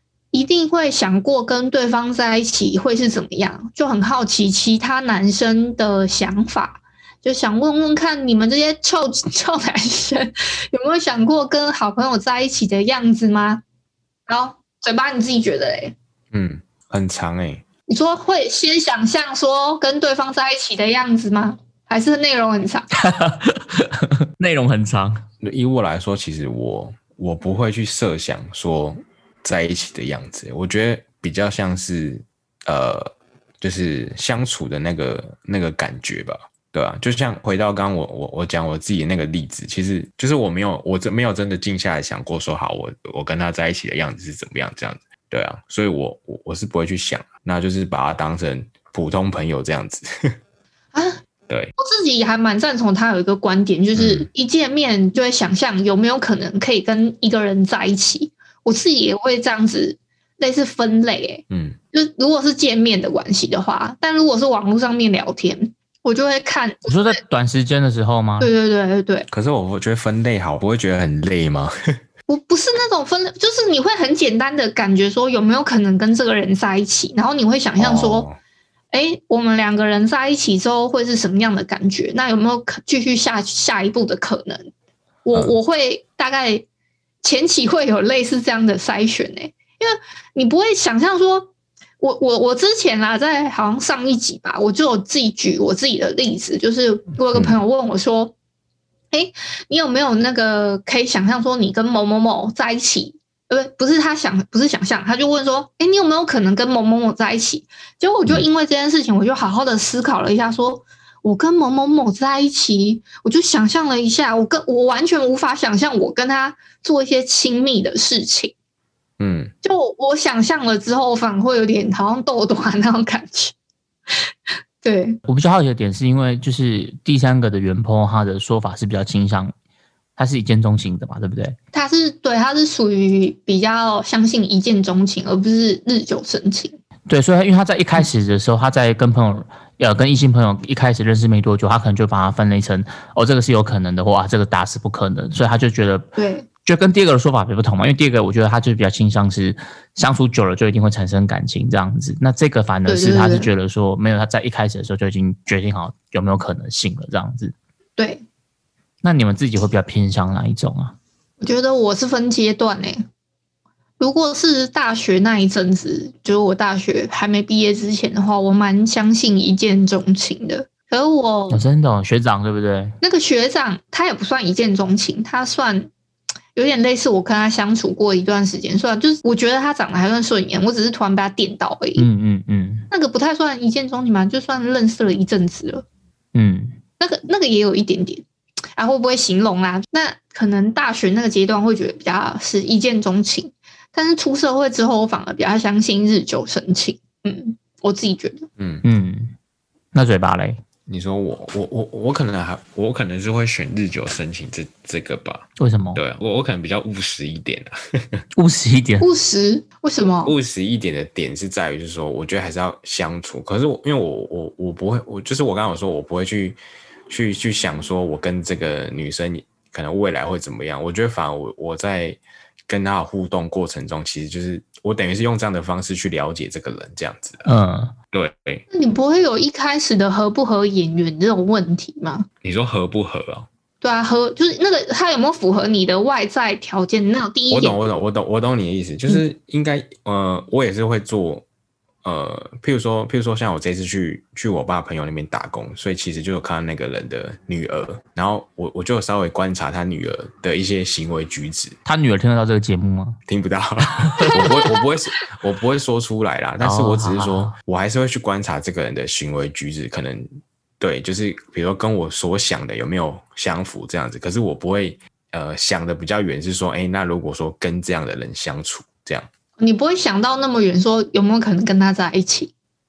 一定会想过跟对方在一起会是怎么样，就很好奇其他男生的想法，就想问问看你们这些臭臭男生有没有想过跟好朋友在一起的样子吗？然后嘴巴你自己觉得嘞？嗯，很长哎。你说会先想象说跟对方在一起的样子吗？还是内容很长，内容很长。以我来说，其实我我不会去设想说在一起的样子，我觉得比较像是呃，就是相处的那个那个感觉吧，对啊？就像回到刚刚我我我讲我自己那个例子，其实就是我没有我真没有真的静下来想过说好我我跟他在一起的样子是怎么样这样子，对啊，所以我我我是不会去想，那就是把他当成普通朋友这样子 啊。对我自己还蛮赞同他有一个观点，就是一见面就会想象有没有可能可以跟一个人在一起。我自己也会这样子类似分类，嗯，就如果是见面的关系的话，但如果是网络上面聊天，我就会看。你说在短时间的时候吗？对对对对对。可是我觉得分类好，不会觉得很累吗？我不是那种分类，就是你会很简单的感觉说有没有可能跟这个人在一起，然后你会想象说。哎，我们两个人在一起之后会是什么样的感觉？那有没有可继续下下一步的可能？我我会大概前期会有类似这样的筛选呢，因为你不会想象说，我我我之前啦，在好像上一集吧，我就有自己举我自己的例子，就是我有个朋友问我说，哎，你有没有那个可以想象说，你跟某某某在一起？呃，不是他想，不是想象，他就问说：“哎，你有没有可能跟某某某在一起？”结果我就因为这件事情，我就好好的思考了一下，说：“我跟某某某在一起，我就想象了一下，我跟我完全无法想象我跟他做一些亲密的事情。”嗯，就我想象了之后，反而会有点好像逗短那种感觉。对我比较好奇的点，是因为就是第三个的原 po 他的说法是比较倾向。他是一见钟情的嘛，对不对？他是对，他是属于比较相信一见钟情，而不是日久生情。对，所以因为他在一开始的时候，他在跟朋友，呃，跟异性朋友一开始认识没多久，他可能就把它分类成，哦，这个是有可能的，或这个打死不可能，所以他就觉得，对，就跟第二个的说法比不同嘛。因为第二个，我觉得他就比较倾向是相处久了就一定会产生感情这样子。那这个反而是他是觉得说，没有他在一开始的时候就已经决定好有没有可能性了这样子。对。那你们自己会比较偏向哪一种啊？我觉得我是分阶段诶。如果是大学那一阵子，就是我大学还没毕业之前的话，我蛮相信一见钟情的。而我真的学长对不对？那个学长他也不算一见钟情，他算有点类似我跟他相处过一段时间，虽然就是我觉得他长得还算顺眼，我只是突然被他电到而已。嗯嗯嗯那个不太算一见钟情嘛，就算认识了一阵子了。嗯，那个那个也有一点点，啊，会不会形容啦？那可能大学那个阶段会觉得比较是一见钟情，但是出社会之后，我反而比较相信日久生情。嗯，我自己觉得，嗯，嗯，那嘴巴嘞？你说我我我我可能还我可能是会选日久生情这这个吧。为什么？对啊我我可能比较务实一点啊。务实一点。务实为什么？务实一点的点是在于，就是说，我觉得还是要相处。可是我因为我我我不会，我就是我刚刚有说，我不会去去去想说我跟这个女生可能未来会怎么样。我觉得反而我我在跟她的互动过程中，其实就是我等于是用这样的方式去了解这个人，这样子。嗯，对，那你不会有一开始的合不合眼缘这种问题吗？你说合不合啊？对啊，合就是那个他有没有符合你的外在条件？那种第一眼我懂，我懂，我懂，我懂你的意思，就是应该，呃，我也是会做，呃，譬如说，譬如说，像我这次去去我爸朋友那边打工，所以其实就有看到那个人的女儿，然后我我就稍微观察他女儿的一些行为举止，他女儿听得到这个节目吗？听不到，我不会，我不会说，我不会说出来啦，但是我只是说我还是会去观察这个人的行为举止，可能对，就是比如说跟我所想的有没有相符这样子，可是我不会呃想的比较远，是说，哎，那如果说跟这样的人相处，这样。你不会想到那么远，说有没有可能跟他在一起？